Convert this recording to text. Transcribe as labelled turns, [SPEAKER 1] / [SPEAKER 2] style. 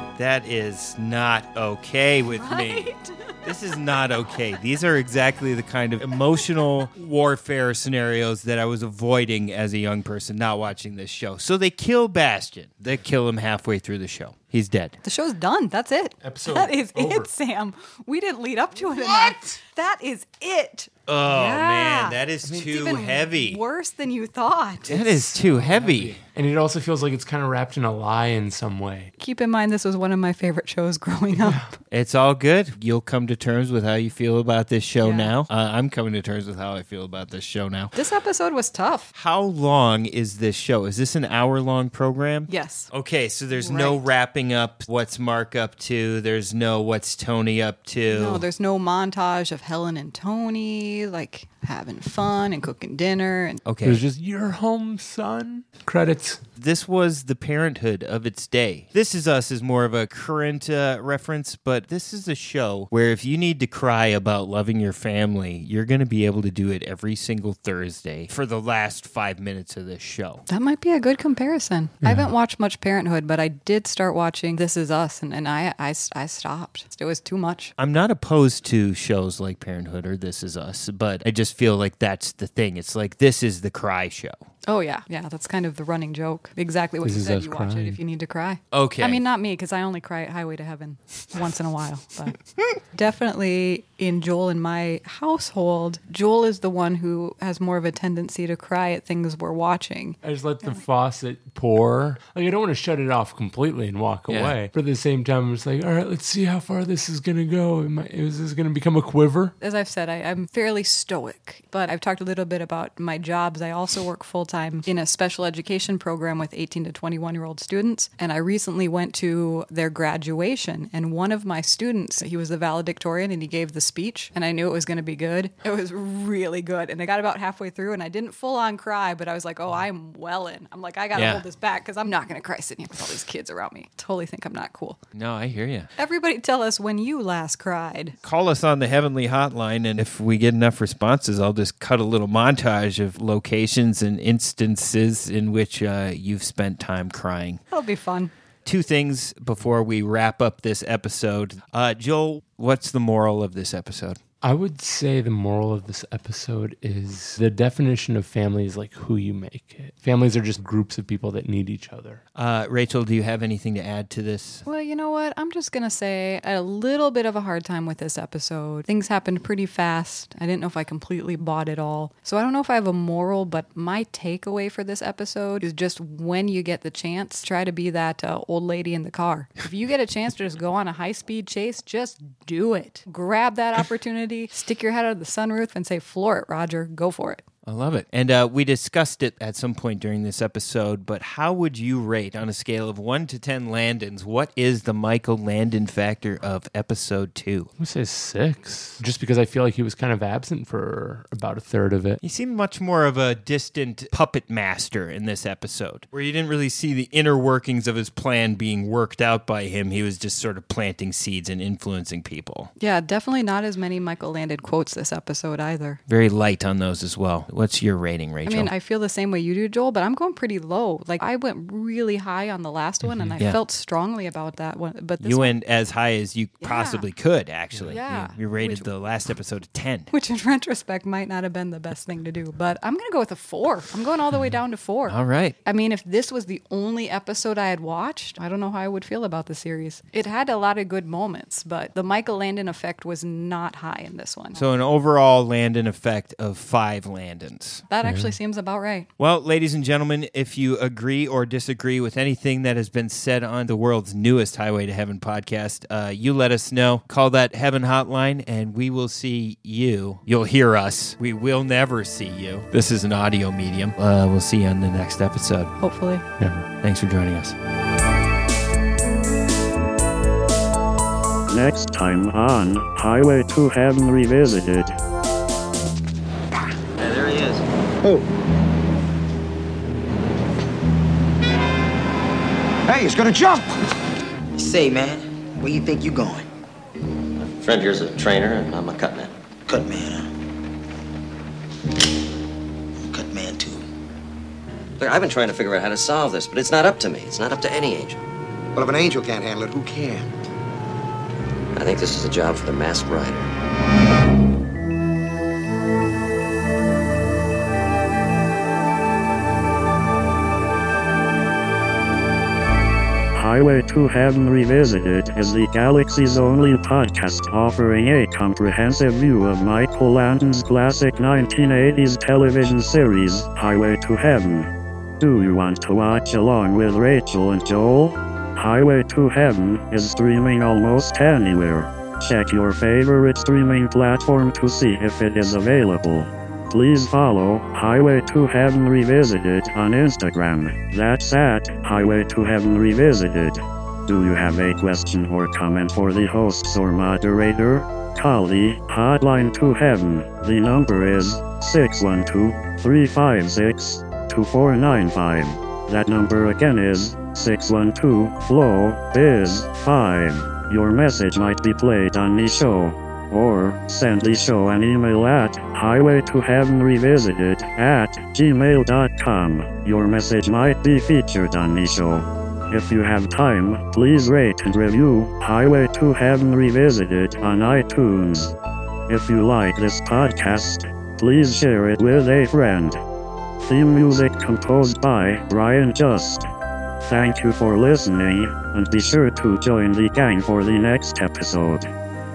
[SPEAKER 1] That is not okay with me. This is not okay. These are exactly the kind of emotional warfare scenarios that I was avoiding as a young person not watching this show. So they kill Bastion. They kill him halfway through the show. He's dead.
[SPEAKER 2] The show's done. That's it.
[SPEAKER 3] Episode
[SPEAKER 2] That is
[SPEAKER 3] over.
[SPEAKER 2] it, Sam. We didn't lead up to it enough. That is it.
[SPEAKER 1] Oh
[SPEAKER 2] Yeah.
[SPEAKER 1] man, that is
[SPEAKER 2] It's
[SPEAKER 1] too
[SPEAKER 2] even
[SPEAKER 1] heavy.
[SPEAKER 2] Worse than you thought.
[SPEAKER 1] That is too heavy.
[SPEAKER 3] And it also feels like it's kind of wrapped in a lie in some way.
[SPEAKER 2] Keep in mind, this was one of my favorite shows growing up.
[SPEAKER 1] It's all good. You'll come to terms with how you feel about this show
[SPEAKER 2] Yeah.
[SPEAKER 1] now. Uh, I'm coming to terms with how I feel about this show now.
[SPEAKER 2] This episode was tough.
[SPEAKER 1] How long is this show? Is this an hour long program?
[SPEAKER 2] Yes.
[SPEAKER 3] Oh,
[SPEAKER 1] Okay, so there's no
[SPEAKER 2] Right.
[SPEAKER 1] wrapping up what's Mark up to. There's no what's Tony up to.
[SPEAKER 2] No, there's no montage of Helen and Tony like having fun and cooking dinner and
[SPEAKER 1] okay.
[SPEAKER 3] It was just, You're home, son. Credits.
[SPEAKER 1] this was the parenthood of its day. This Is Us is more of a current uh, reference, but this is a show where if you need to cry about loving your family, you're going to be able to do it every single Thursday for the last five minutes of this show.
[SPEAKER 2] That might be a good comparison. I haven't watched much Parenthood, but I did start watching This Is Us, and, and I, I, I stopped. It was too much.
[SPEAKER 1] I'm not opposed to shows like Parenthood or This Is Us, but I just feel like that's the thing. It's like this is the cry show.
[SPEAKER 2] Oh, yeah. Yeah, that's kind of the running joke. Exactly what
[SPEAKER 3] This
[SPEAKER 2] you
[SPEAKER 3] Is
[SPEAKER 2] said.
[SPEAKER 3] Us
[SPEAKER 2] You watch it
[SPEAKER 3] crying.
[SPEAKER 2] if you need to cry.
[SPEAKER 1] Okay.
[SPEAKER 2] I mean, not me, because I only cry at Highway to Heaven once in a while. But definitely in Joel and my household, Joel is the one who has more of a tendency to cry at things we're watching.
[SPEAKER 3] I just let the faucet pour. Like, I don't want to shut it off completely and walk
[SPEAKER 1] Yeah.
[SPEAKER 3] away. But at the same time, I'm just like, All right, let's see how far this is going to go. Am I, is this going to become a quiver?
[SPEAKER 2] as I've said, I, I'm fairly stoic, but I've talked a little bit about my jobs. I also work full time in a special education program with 18 to 21 year old students. And I recently went to their graduation, and one of my students, he was the valedictorian and he gave the speech, and I knew it was going to be good. It was really good. And I got about halfway through, and I didn't full on cry, but I was like, oh, I'm well in. I'm like, I got to
[SPEAKER 1] Yeah.
[SPEAKER 2] hold this back because I'm not going to cry sitting here with all these kids around me. Totally think I'm not cool.
[SPEAKER 1] No, I hear you.
[SPEAKER 2] Everybody tell us when you last cried.
[SPEAKER 1] Call us on the Heavenly Hotline, and if we get enough responses, I'll just cut a little montage of locations and instances in which uh, you've spent time crying.
[SPEAKER 2] That'll be fun.
[SPEAKER 1] Two things before we wrap up this episode. Uh, Joel, what's the moral of this episode?
[SPEAKER 3] I would say the moral of this episode is the definition of family is like who you make it. Families are just groups of people that need each other.
[SPEAKER 1] Uh, Rachel, do you have anything to add to this?
[SPEAKER 2] Well, you know what? I'm just going to say I had a little bit of a hard time with this episode. Things happened pretty fast. I didn't know if I completely bought it all. So I don't know if I have a moral, but my takeaway for this episode is just when you get the chance, try to be that uh, old lady in the car. If you get a chance to just go on a high speed chase, just do it. Grab that opportunity, stick your head out of the sunroof, and say, floor it, Roger. Go for it.
[SPEAKER 1] I love it. And uh, we discussed it at some point during this episode, but how would you rate on a scale of 1 to 10 Landons? What is the Michael Landon factor of episode 2?
[SPEAKER 3] I would say six, just because I feel like he was kind of absent for about a third of it.
[SPEAKER 1] You seem much more of a distant puppet master in this episode, where you didn't really see the inner workings of his plan being worked out by him. He was just sort of planting seeds and influencing people.
[SPEAKER 2] Yeah, definitely not as many Michael Landon quotes this episode either.
[SPEAKER 1] Very light on those as well. What's your rating,
[SPEAKER 2] I
[SPEAKER 1] Rachel?
[SPEAKER 2] mean, I feel the same way you do, Joel, but I'm going pretty low. Like I went really high on the last one, and I
[SPEAKER 1] Mm-hmm. Yeah.
[SPEAKER 2] felt strongly about that one. But this
[SPEAKER 1] you
[SPEAKER 2] one,
[SPEAKER 1] went as high as you possibly could, actually.
[SPEAKER 2] Yeah.
[SPEAKER 1] You, you rated the last episode a 10.
[SPEAKER 2] which in retrospect might not have been the best thing to do, but I'm gonna go with a four. I'm going all the way down to four.
[SPEAKER 1] Mm-hmm. All right.
[SPEAKER 2] I mean, if this was the only episode I had watched, I don't know how I would feel about the series. It had a lot of good moments, but the Michael Landon effect was not high in this one.
[SPEAKER 1] So, an overall Landon effect of five Landons.
[SPEAKER 2] that actually seems about right.
[SPEAKER 1] Well, ladies and gentlemen, if you agree or disagree with anything that has been said on the world's newest Highway to Heaven podcast, uh, you let us know. Call that Heaven Hotline, and we will see you. You'll hear us. We will never see you. This is an audio medium. Uh, we'll see you on the next episode.
[SPEAKER 2] Hopefully.
[SPEAKER 3] Never.
[SPEAKER 1] Thanks for joining us.
[SPEAKER 4] Next time on Highway to Heaven Revisited.
[SPEAKER 5] Hey, there he is.
[SPEAKER 6] Who? Hey, he's gonna jump!
[SPEAKER 7] Say, man, where you think you going?
[SPEAKER 5] Friend here's a trainer, and I'm a cutman.
[SPEAKER 7] Cut man, huh? Cut man too.
[SPEAKER 5] Look, I've been trying to figure out how to solve this, but it's not up to me. It's not up to any angel.
[SPEAKER 6] Well, if an angel can't handle it, who can?
[SPEAKER 5] I think this is a job for the masked rider.
[SPEAKER 4] Highway to Heaven Revisited is the galaxy's only podcast offering a comprehensive view of Michael Landon's classic 1980s television series, Highway to Heaven. Do you want to watch along with Rachel and Joel? Highway to Heaven is streaming almost anywhere. Check your favorite streaming platform to see if it is available. Please follow Highway to Heaven Revisited on Instagram. That's at Highway to Heaven Revisited. Do you have a question or comment for the hosts or moderator? Call the Hotline to Heaven. The number is 612 356 2495. That number again is 612 Flow Biz 5. Your message might be played on the show or send the show an email at highway to heaven revisited at gmail.com. Your message might be featured on the show. If you have time, please rate and review Highway to Heaven Revisited on iTunes. If you like this podcast, please share it with a friend. Theme music composed by Brian Just. Thank you for listening, and be sure to join the gang for the next episode.